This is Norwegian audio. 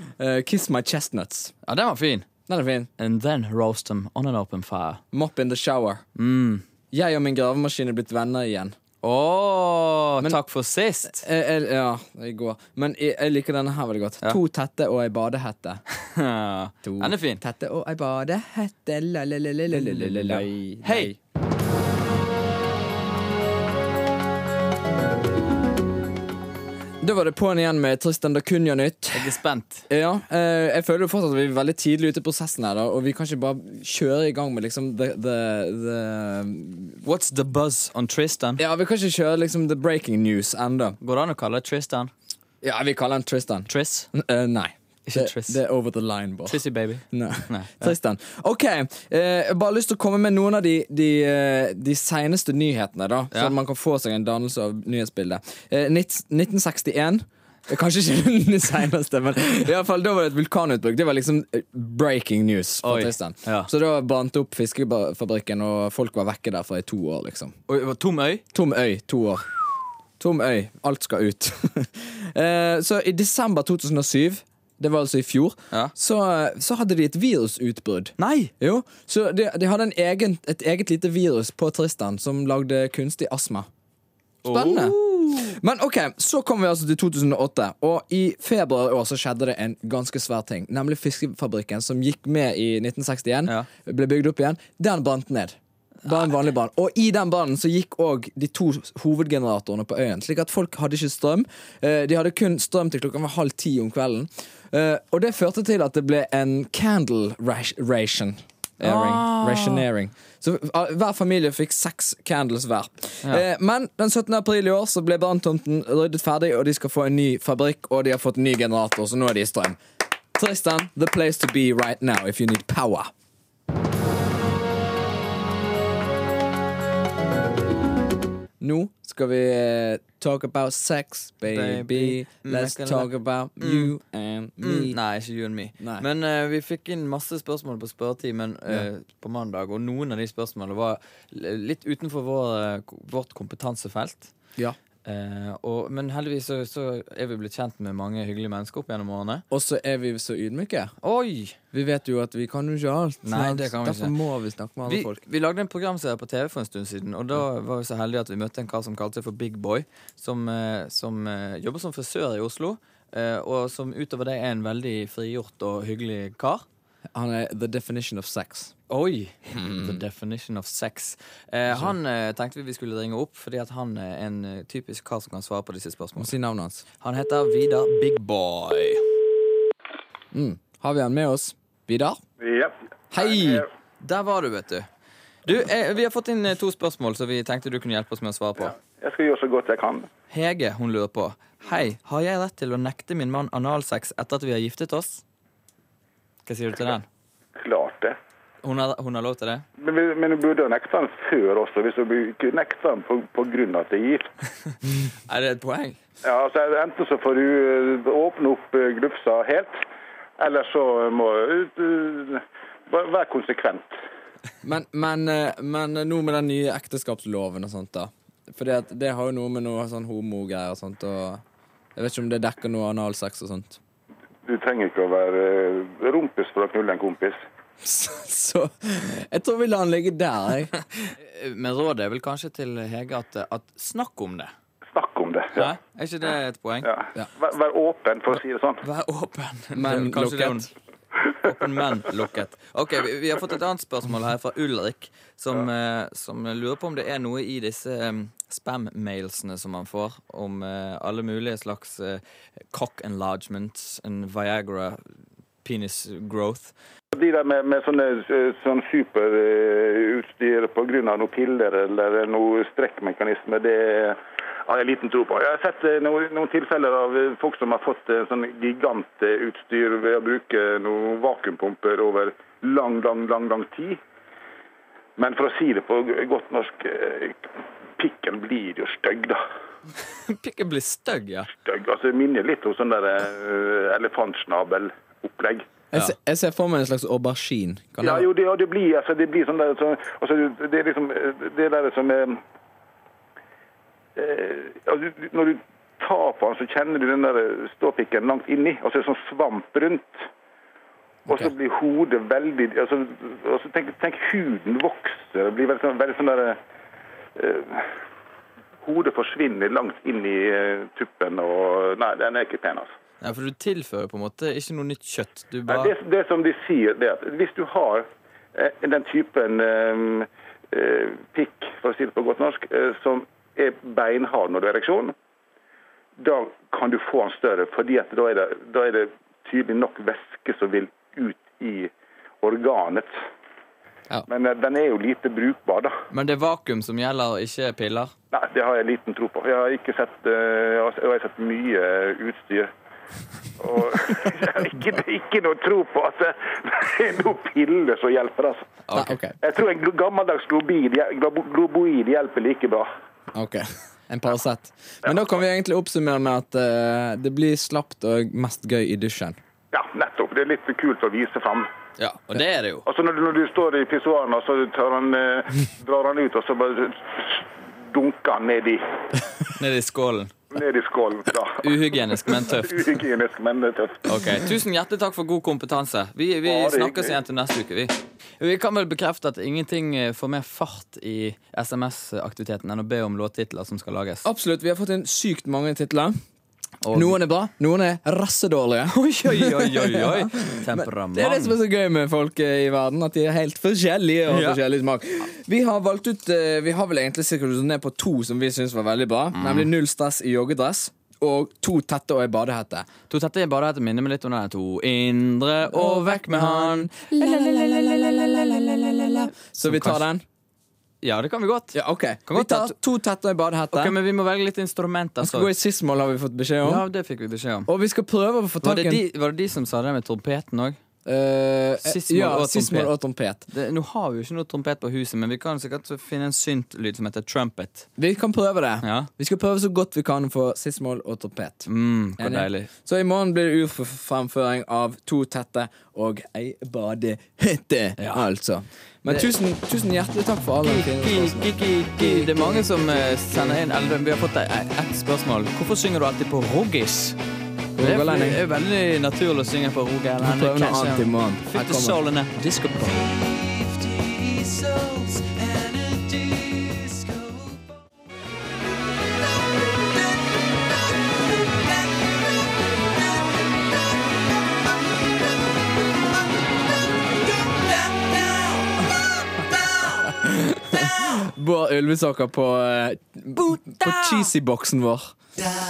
Eh, kiss My Chestnuts. Ja, den var fin. Den er fin. And then roast them on an open fire. Mop in the shower. Mm. Jeg og min gravemaskin er blitt venner igjen. Åh, takk for sist. Eh, eh, ja, i går. Men jeg, jeg liker denne her veldig godt. To tette og ei badehette. To Den er fin. tette og ei badehette la, la, la, la, la, la, la, la. Hei! Da var det på'n igjen med Tristan da kun gjør nytt. Jeg er spent. Ja, eh, jeg føler jo fortsatt at vi er veldig tidlig ute i prosessen her, da, og vi kan ikke bare kjøre i gang med liksom the, the, the What's the buzz on Tristan? Ja, vi kan ikke kjøre liksom the breaking news enda Går det an å kalle det Tristan? Ja, vi kaller den Tristan. Triss? N- eh, nei. Ikke Det- Triss. Det er over the line, Bård. Trissy baby. Nei. Nei. Tristan. OK. eh, Jeg har bare lyst til å komme med noen av de, de, eh, de seneste nyhetene, da. Ja. Så at man kan få seg en dannelse av nyhetsbildet. Eh, nitt- 1961. Eh, Kanskje ikke den seneste, men i alle fall, da var det et vulkanutbrudd. Det var liksom eh, breaking news for Oi. Tristan. Ja. Så da brant det opp fiskefabrikken, og folk var vekke derfra i to år, liksom. Oi, det var Tom øy? Tom øy, to år. Tom øy, alt skal ut. Eh, så i desember 2007, det var altså i fjor, Ja. så, så hadde de et virusutbrudd. Nei! Jo, så de, de hadde en egen, et eget lite virus på Tristan som lagde kunstig astma. Spennende. Men ok, så kom vi altså til 2008, og i februar i år så skjedde det en ganske svær ting. Nemlig fiskefabrikken som gikk med i 1961, Ja. ble bygd opp igjen. Den brant ned. Bare en vanlig brann. Og i den brannen så gikk òg de to hovedgeneratorene på øyen. Slik at folk hadde ikke strøm. Eh, De hadde kun strøm til klokka var halv ti om kvelden. Eh, Og det førte til at det ble en candle rash- ration. Airing, Rationering. Så ah, hver familie fikk seks candles hver. Eh, men den 17. april i år så ble branntomten ryddet ferdig, og de skal få en ny fabrikk, og de har fått en ny generator, så nå er de i strøm. Tristan, the place to be right now if you need power. Nå skal vi eh, talk about sex, baby. Baby. Let's Mm. talk about you and me. Mm, nei, ikke you and me. Nei. Men eh, vi fikk inn masse spørsmål på spørretimen eh, på mandag, og noen av de spørsmålene var l- litt utenfor vår, eh, k- vårt kompetansefelt. Ja. Eh, og, men heldigvis så, så er vi blitt kjent med mange hyggelige mennesker opp gjennom årene. Og så er vi så ydmyke. Oi! Vi vet jo at vi kan jo ikke alt. Nei, sant? det kan vi Derfor ikke. må vi snakke med andre Vi, folk. vi lagde en programserie på TV for en stund siden, og da var vi så heldige at vi møtte en kar som kalte seg for Big Boy, som, eh, som eh, jobber som frisør i Oslo, eh, og som utover det er en veldig frigjort og hyggelig kar. Han er the definition of sex. Oi! Hmm. The definition of sex. Eh, han eh, tenkte vi vi skulle ringe opp, fordi at han er en eh, typisk kar som kan svare på disse Må spørsmålene. si navnet hans. Han heter Vidar Big Boy. Har vi han med oss? Vidar? Ja. Hei! Der var du, vet du. Du, eh, Vi har fått inn eh, to spørsmål som vi tenkte du kunne hjelpe oss med å svare på. Jeg skal gjøre så godt jeg kan. Hege, hun lurer på Hei, har jeg rett til å nekte min mann analsex etter at vi har giftet oss? Hva sier du til den? Klart det. Hun har, hun har lov til det? Men, vi- men du burde nekte den før også, hvis du ikke nekter den på, på grunn av at det er gift. Er det et poeng? Ja, altså, enten så får du eh, åpne opp eh, glufsa helt, eller så må du eh, være konsekvent. Men, men, eh, men nå med den nye ekteskapsloven og sånt, da. For det har jo noe med noe sånn homogreier og sånt og Jeg vet ikke om det dekker noe analsex og sånt. Du trenger ikke å være eh, rumpis for å knulle en kompis. Så jeg tror vi lar han ligge der, jeg. Eh, Men rådet er vel kanskje til Hege at, at snakk om det. Snakk om det. Ja. Nei? Er ikke det et poeng? Ja. Vær, vær åpen, for å si det sånn. Vær åpen. Men Det er kanskje det hun- lukket. Åpen, men lukket. Ok, vi, vi har fått et annet spørsmål her fra Ulrik, som, eh, som lurer på om det er noe i disse um, spam-mailsene som man får, om eh, alle mulige slags eh, cock enlargements and Viagra penis growth. De der med, med sånne, eh, sånn eh, superutstyr pga. noen piller eller noe strekkmekanisme, det har jeg liten tro på. Jeg har sett eh, noen, noen tilfeller av eh, folk som har fått eh, sånn gigantutstyr ved å bruke noen vakuumpumper over lang, lang, lang, lang tid. Men for å si det på g- godt norsk eh, Pikken blir jo stygg, da. Pikken blir stygg, ja. Stygg. Altså, det minner litt om sånn der eh, elefantsnabelopplegg. Jeg, ser, jeg ser for meg en slags aubergine. Kan Ja, det, jo, det, ja, det blir altså, det blir sånn der så, altså, Det er liksom eh, det der som eh, eh, altså, du- Når du tar på den, så kjenner du den der ståpikken langt inni. Altså det er sånn svamp rundt. Og så blir hodet veldig altså, altså, tenk, tenk huden vokser. Det blir veldig, sånn- veldig sånn der eh, Hodet forsvinner langt inn i eh, tuppen og Nei, den er ikke pen, altså. Ja, For du tilfører på en måte ikke noe nytt kjøtt. Du Nei, bare det, det som de sier, det er at hvis du har eh, den typen eh, eh, pikk, for å si det på godt norsk, eh, som er beinhard når du har ereksjon, da kan du få den større, fordi at da er det, da er det tydelig nok væske som vil ut i organet. Men eh, den er jo lite brukbar, da. Men det er vakuum som gjelder, og ikke piller. Nei, det har jeg liten tro på. Jeg har ikke sett, eh, jeg har- jeg har sett mye utstyr. Og jeg har ikke, ikke noe tro på at det er noen piller som hjelper. Altså. Jeg tror en gl- gammeldags globoid, hjel- globo- globoid hjelper like bra. Ok, en Paracet. Men da kan vi egentlig oppsummere med at eh, det blir slapt og mest gøy i dusjen. Ja, nettopp. Det er litt kult å vise fram. Ja, og det er det jo. Altså når, du- når du står i pissoaren, og så tar han, eh, drar han ut, og så bare dunker han ned i, Nede i skålen. ned i skålen. Da. Uhygienisk, men tøft. Uhygienisk, men tøft. Ok, Tusen hjertelig takk for god kompetanse. Vi, vi Bare hyggelig. snakkes igjen til neste uke. Vi. vi kan vel bekrefte at ingenting eh, får mer fart i SMS-aktiviteten enn å be om låttitler som skal lages. Absolutt, Vi har fått inn sykt mange titler. Og- Noen er bra, noen er rassedårlige. Oi, oi, oi, oi. Temperament. Det er det som er så gøy med folk eh, i verden, at de er helt forskjellige og har Ja. forskjellig smak. Vi har valgt ut eh, Vi har vel egentlig sirkulert oss ned på to som vi syns var veldig bra, Mm. nemlig Null stress i joggedress og To tette og ei badehette. To tette i badehette minner meg litt om den her to indre og vekk med han. Så vi tar den? Ja, det kan vi godt. Ja, ok Vi tar to tette og ei badehette. Ok, men vi må velge litt instrumenter. Han skal gå i sismål, har vi fått beskjed om. Ja, det fikk vi beskjed om. Og vi skal prøve å få Var tak i det en de, var det de som sa det med trompeten òg? Eh, Sismål ja, og sismål trompet. og trompet. Nå har vi jo ikke noe trompet på huset, men vi kan sikkert finne en syntlyd som heter trumpet. Vi kan prøve det. Ja. Vi skal prøve så godt vi kan for sismål og trompet. Mm, hvor Enig? deilig. Så i morgen blir det urframføring av to tette og ei badehette, altså. Men Det- tusen, tusen hjertelig takk for alle. Gi, gi, gi, gi. Det er mange som eh, sender inn eller Vi har fått eh, ett spørsmål. Hvorfor synger du alltid på roggis? Det er, Rogalending. det er veldig naturlig å synge på Vi prøver noe annet i morgen. rogalending. Her kommer- Fyttesålene. Diskopop. Bård Ulvesaker på, eh, på cheesy-boksen vår.